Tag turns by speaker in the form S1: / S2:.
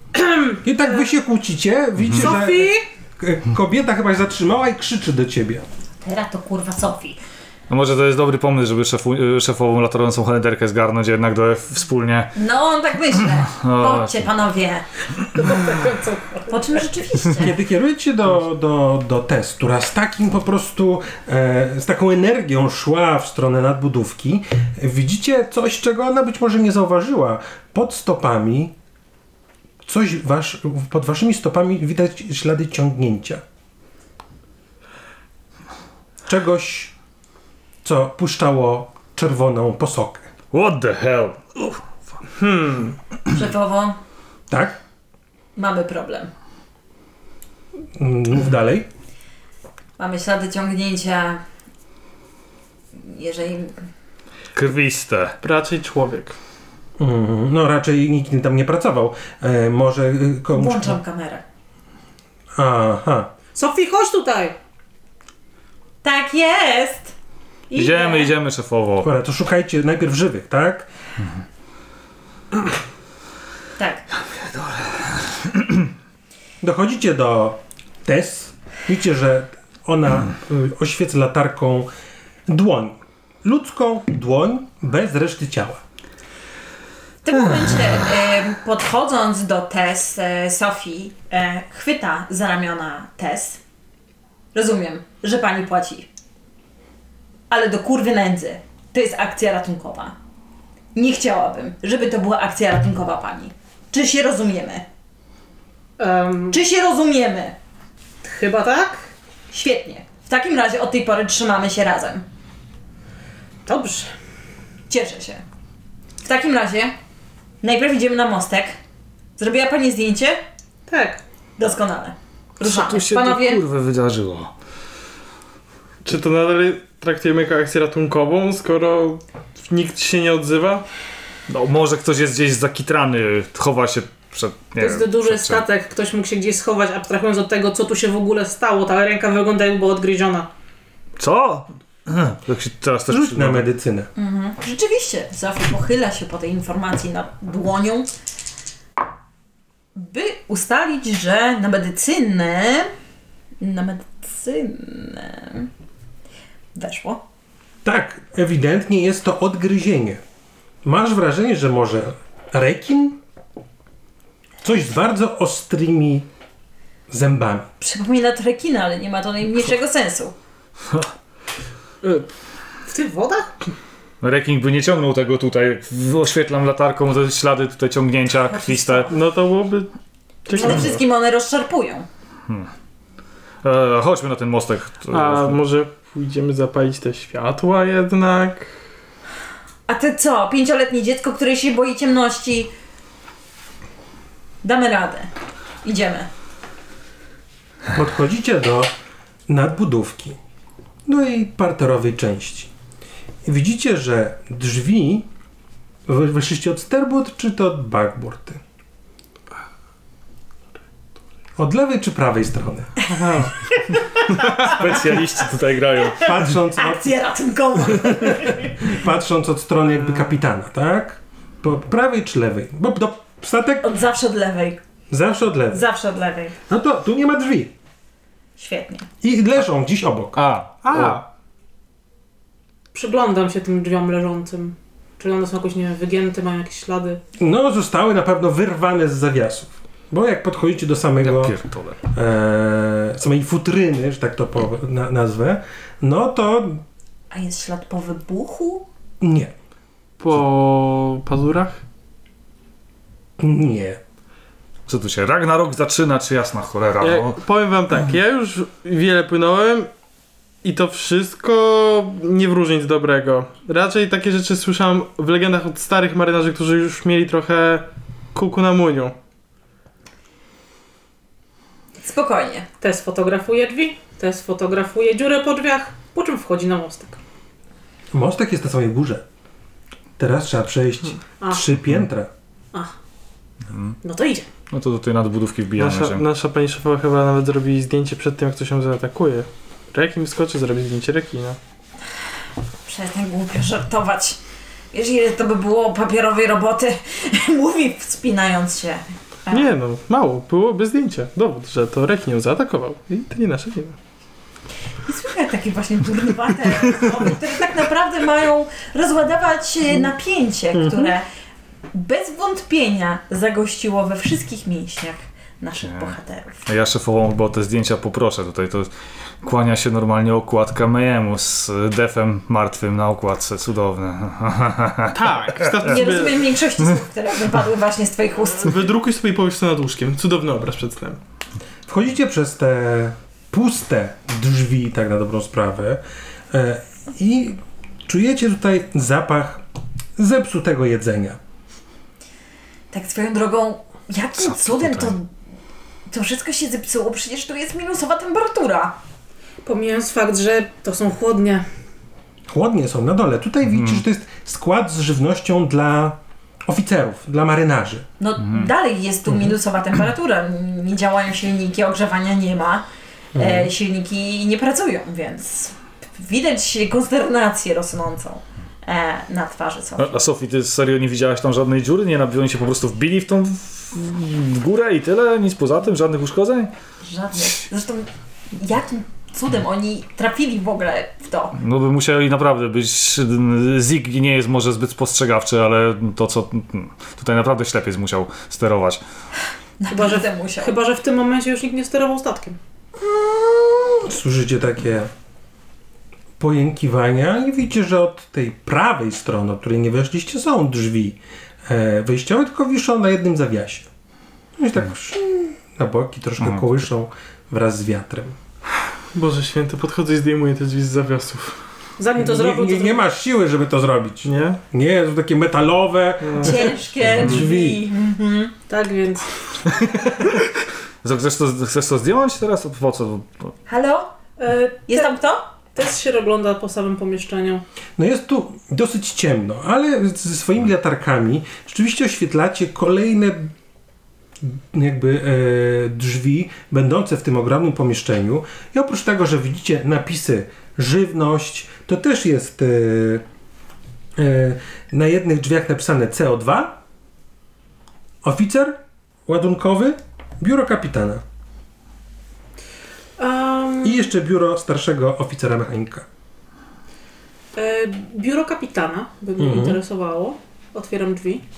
S1: I tak wy się kłócicie, widzicie, że
S2: Sophie!
S1: k- kobieta chyba się zatrzymała i krzyczy do ciebie.
S3: Teraz to kurwa Sofii.
S4: No może to jest dobry pomysł, żeby szefu, y, szefową latarującą Henderkę zgarnąć jednak do F wspólnie.
S3: No, tak myślę. Chodźcie,
S1: tak.
S3: panowie.
S2: Co?
S3: Po czym rzeczywiście?
S1: Kiedy kierujecie do, do, do Tess, która z takim po prostu, e, z taką energią szła w stronę nadbudówki, widzicie coś, czego ona być może nie zauważyła. Pod stopami, coś wasz, pod waszymi stopami widać ślady ciągnięcia. Czegoś, co puszczało czerwoną posokę.
S4: What the hell?
S3: Szefowo,
S1: Tak?
S3: mamy problem.
S1: Mm, Mów dalej.
S3: Mamy ślady ciągnięcia. Jeżeli.
S4: Krwiste.
S5: Raczej człowiek.
S1: Mm, No raczej nikt tam nie pracował. E, może y, komuś...
S3: Włączam kamerę.
S1: Aha.
S2: Sophie, chodź tutaj!
S3: Tak jest! Idę.
S4: Idziemy, idziemy szefowo.
S1: Dobra, to szukajcie najpierw żywych, tak?
S3: Tak.
S1: Dochodzicie do Tess. Widzicie, że ona y, oświeca latarką dłoń. Ludzką dłoń bez reszty ciała.
S3: W tym momencie, em, podchodząc do Tess, e, Sofii e, chwyta za ramiona Tess. Rozumiem, że pani płaci. Ale do kurwy nędzy. To jest akcja ratunkowa. Nie chciałabym, żeby to była akcja ratunkowa pani. Czy się rozumiemy?
S2: Em,
S3: Czy się rozumiemy?
S2: chyba tak?
S3: Świetnie. W takim razie od tej pory trzymamy się razem.
S2: Dobrze.
S3: Cieszę się. W takim razie najpierw idziemy na mostek. Zrobiła Pani zdjęcie?
S2: Tak.
S3: Doskonale.
S4: Co tu
S3: Ruszamy.
S4: się tu,
S3: Panowie,
S4: kurwa wydarzyło?
S5: Czy to nadal traktujemy jako akcję ratunkową, skoro nikt się nie odzywa?
S4: No może ktoś jest gdzieś zakitrany, chowa się przed, nie
S2: To jest
S4: wiem,
S2: duży
S4: przed czym.
S2: statek, ktoś mógł się gdzieś schować, abstrahując od tego, co tu się w ogóle stało. Ta ręka wygląda jakby była odgryziona.
S4: Co? Jak się teraz też
S1: Rzuć na
S4: przyglądam.
S1: medycynę.
S3: mhm. rzeczywiście, Zofia pochyla się po tej informacji nad dłonią, by ustalić, że na medycynę. Na medycynę. Weszło.
S1: Tak, ewidentnie jest to odgryzienie. Masz wrażenie, że może rekin? Coś z bardzo ostrymi zębami.
S3: Przypomina trekina, ale nie ma to najmniejszego sensu.
S2: W tych wodach?
S4: Reking by nie ciągnął tego tutaj. Oświetlam latarką te ślady tutaj ciągnięcia, krwiste.
S5: No to byłoby
S3: Przede
S5: ciekawe.
S3: wszystkim one rozszarpują.
S4: E, chodźmy na ten mostek.
S5: A może pójdziemy zapalić te światła jednak?
S3: A ty co, pięcioletnie dziecko, które się boi ciemności? Damy radę. Idziemy.
S1: Podchodzicie do nadbudówki, no i parterowej części. I Widzicie, że drzwi wy- wyszliście od sterbord czy to od backboardy? Od lewej czy prawej strony?
S4: Specjaliści tutaj grają.
S1: Patrząc od,
S3: Akcja ratunkowa.
S1: patrząc od strony jakby kapitana, tak? Po prawej czy lewej? Bo do statek
S3: Od zawsze od lewej.
S1: zawsze od lewej.
S3: Zawsze od lewej.
S1: No to tu nie ma drzwi.
S3: Świetnie.
S1: I leżą gdzieś obok.
S4: A,
S5: A,
S2: Przyglądam się tym drzwiom leżącym. Czy one są jakoś, nie wiem, wygięte, mają jakieś ślady?
S1: No, zostały na pewno wyrwane z zawiasów. Bo jak podchodzicie do samego...
S4: ja pierdolę.
S1: e, samej futryny, że tak to po, na, nazwę, no to
S3: A jest ślad po wybuchu?
S1: nie,
S5: po pazurach?
S1: nie.
S4: Co tu się, Ragnarok zaczyna, czy jasna cholera?
S5: Ja,
S4: No.
S5: powiem wam tak, ja już wiele płynąłem i to wszystko nie wróży nic dobrego. Raczej takie rzeczy słyszałem w legendach od starych marynarzy, którzy już mieli trochę kuku na muniu.
S3: Spokojnie.
S2: Te sfotografuje drzwi, te sfotografuje dziurę po drzwiach, po czym wchodzi na mostek.
S1: Mostek jest na samej górze. Teraz trzeba przejść
S2: A.
S1: trzy piętra.
S2: No to idzie.
S4: no to do tej nadbudówki wbijamy
S5: Nasza,
S4: się.
S5: nasza pani szefowa chyba nawet zrobi zdjęcie przed tym, jak ktoś ją zaatakuje. Rekim skoczy, zrobi zdjęcie rekina.
S3: Przestań głupio żartować. Wiesz, ile to by było papierowej roboty? Mówi wspinając się. A.
S5: Nie no, mało, byłoby zdjęcie. Dowód, że to rekin ją zaatakował. I to nie nasza wina.
S3: I słychać takie właśnie durnowate osoby, które tak naprawdę mają rozładować e, napięcie, które bez wątpienia zagościło we wszystkich mięśniach naszych
S4: Nie.
S3: bohaterów.
S4: Ja szefową chyba o te zdjęcia poproszę tutaj. To kłania się normalnie okładka mejemu z defem martwym na okładce. Cudowne.
S5: Tak, wstawmy
S3: Nie
S5: sobie,
S3: rozumiem większości słów, które wypadły właśnie z Twoich ust.
S5: wydrukuj sobie i powiesz to nad łóżkiem. Cudowny obraz przed snem.
S1: Wchodzicie przez te puste drzwi, tak na dobrą sprawę, e, i czujecie tutaj zapach zepsutego jedzenia.
S3: Tak swoją drogą,
S4: Co
S3: jakim
S4: tu
S3: cudem to,
S4: tutaj?
S3: to wszystko się zepsuło? Przecież tu jest minusowa temperatura.
S2: Pomijając fakt, że to są chłodnie.
S1: Chłodnie są na dole. Tutaj widzicie, że to jest skład z żywnością dla oficerów, dla marynarzy.
S3: No
S4: Mhm.
S3: dalej jest tu minusowa temperatura, nie działają silniki, ogrzewania nie ma, e,
S4: Mhm.
S3: silniki nie pracują, więc widać konsternację rosnącą e, na twarzy Sofii.
S4: A, a Sofie, ty serio nie widziałaś tam żadnej dziury? Nie nabiło, oni się po prostu wbili w tą w, w górę i tyle? Nic poza tym? Żadnych uszkodzeń?
S3: Żadnych. Zresztą jakim cudem oni trafili w ogóle w to?
S4: No by musieli naprawdę być... Zig nie jest może zbyt spostrzegawczy, ale to co... Tutaj naprawdę ślepiec musiał sterować.
S2: Chyba, że-
S3: Naprawdę musiał.
S2: Chyba, że w tym momencie już nikt nie sterował statkiem.
S1: No, Słyszycie takie pojękiwania i widzicie, że od tej prawej strony, od której nie weszliście, są drzwi e, wyjściowe, tylko wiszą na jednym zawiasie. No i tak szum, na boki troszkę
S4: Mhm.
S1: kołyszą wraz z wiatrem.
S5: Boże święty, podchodzę i zdejmuję te drzwi z zawiasów.
S2: Zanim to
S1: Nie,
S2: zrobił,
S1: nie,
S2: to
S1: nie masz siły, żeby to zrobić.
S5: Nie?
S1: Nie, są takie metalowe.
S3: Ciężkie
S1: Drzwi.
S3: drzwi. Mhm.
S2: Tak więc
S4: Chcesz to, chcesz to zdjąć teraz? Po co?
S3: Halo?
S2: E,
S3: Jest
S2: te-
S3: tam kto?
S2: Test się ogląda po samym pomieszczeniu.
S1: No jest tu dosyć ciemno, ale z- ze swoimi latarkami rzeczywiście oświetlacie kolejne jakby e, drzwi będące w tym ogromnym pomieszczeniu i oprócz tego, że widzicie napisy żywność, to też jest e, e, na jednych drzwiach napisane CO2 oficer ładunkowy biuro kapitana
S2: Um,
S1: i jeszcze biuro starszego oficera mechanika.
S2: e, biuro kapitana by mnie
S1: Mhm.
S2: interesowało. Otwieram drzwi,